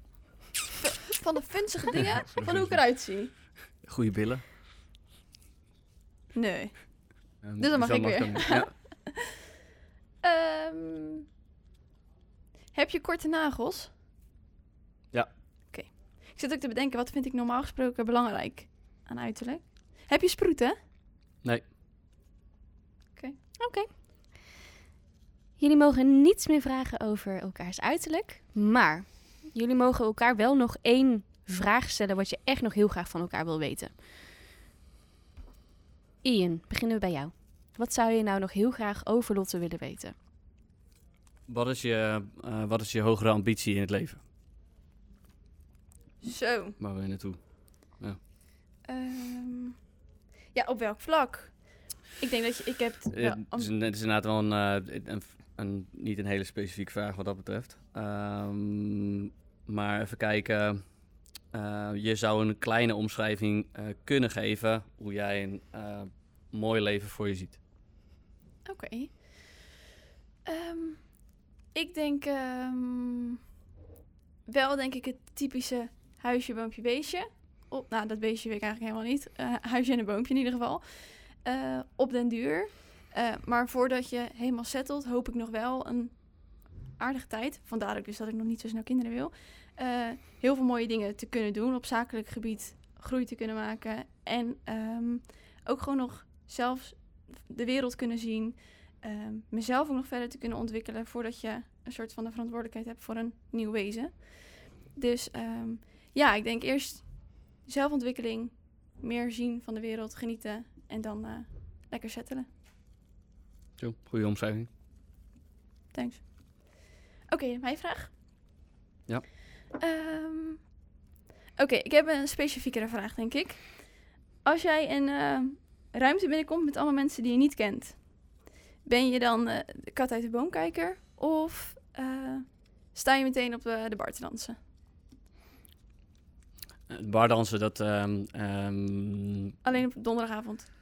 Van de funzige dingen, van de van hoe ik funzige. eruit zie. goede billen. Nee. Ehm, Dus dan mag ik weer. dan- ja. Ehm, heb je korte nagels? Ja. Oké. Ik zit ook te bedenken, wat vind ik normaal gesproken belangrijk aan uiterlijk? Heb je sproeten? Jullie mogen niets meer vragen over elkaars uiterlijk. Maar jullie mogen elkaar wel nog één vraag stellen wat je echt nog heel graag van elkaar wil weten. Ian, beginnen we bij jou. Wat zou je nou nog heel graag over Lotte willen weten? Wat, is je, eh, wat is je hogere ambitie in het leven? Zo. Waar wil je naartoe? Ehm, ja, op welk vlak? Ik denk dat je, ik heb... Eh, wel het, am- is, een- het is inderdaad wel een, eh, een, een- niet een hele specifieke vraag wat dat betreft. Ehm, maar even kijken. Eh, je zou een kleine omschrijving eh, kunnen geven hoe jij een eh, mooi leven voor je ziet. Oké. Ehm, ik denk ehm, wel denk ik het typische huisje, boompje, beestje. Op, nou, dat beestje weet ik eigenlijk helemaal niet. Eh, huisje en een boompje in ieder geval. Eh, op den duur. Eh, maar voordat je helemaal settelt, hoop ik nog wel een aardige tijd. Vandaar ook dus dat ik nog niet zo snel kinderen wil. Eh, heel veel mooie dingen te kunnen doen. Op zakelijk gebied groei te kunnen maken. En ehm, ook gewoon nog zelfs de wereld kunnen zien. ehm, mezelf ook nog verder te kunnen ontwikkelen voordat je een soort van de verantwoordelijkheid hebt voor een nieuw wezen. Dus ehm, ja, ik denk eerst zelfontwikkeling, meer zien van de wereld, genieten en dan eh, lekker settelen. Zo, goede omschrijving. Thanks. Oké, mijn vraag. Ja. Ehm, Oké, ik heb een specifiekere vraag, denk ik. Als jij een eh, ruimte binnenkomt met allemaal mensen die je niet kent, ben je dan eh, de kat uit de boomkijker? Of eh, sta je meteen op eh, de bar te dansen. Eh, Bardansen, dat... ehm ehm Alleen op donderdagavond.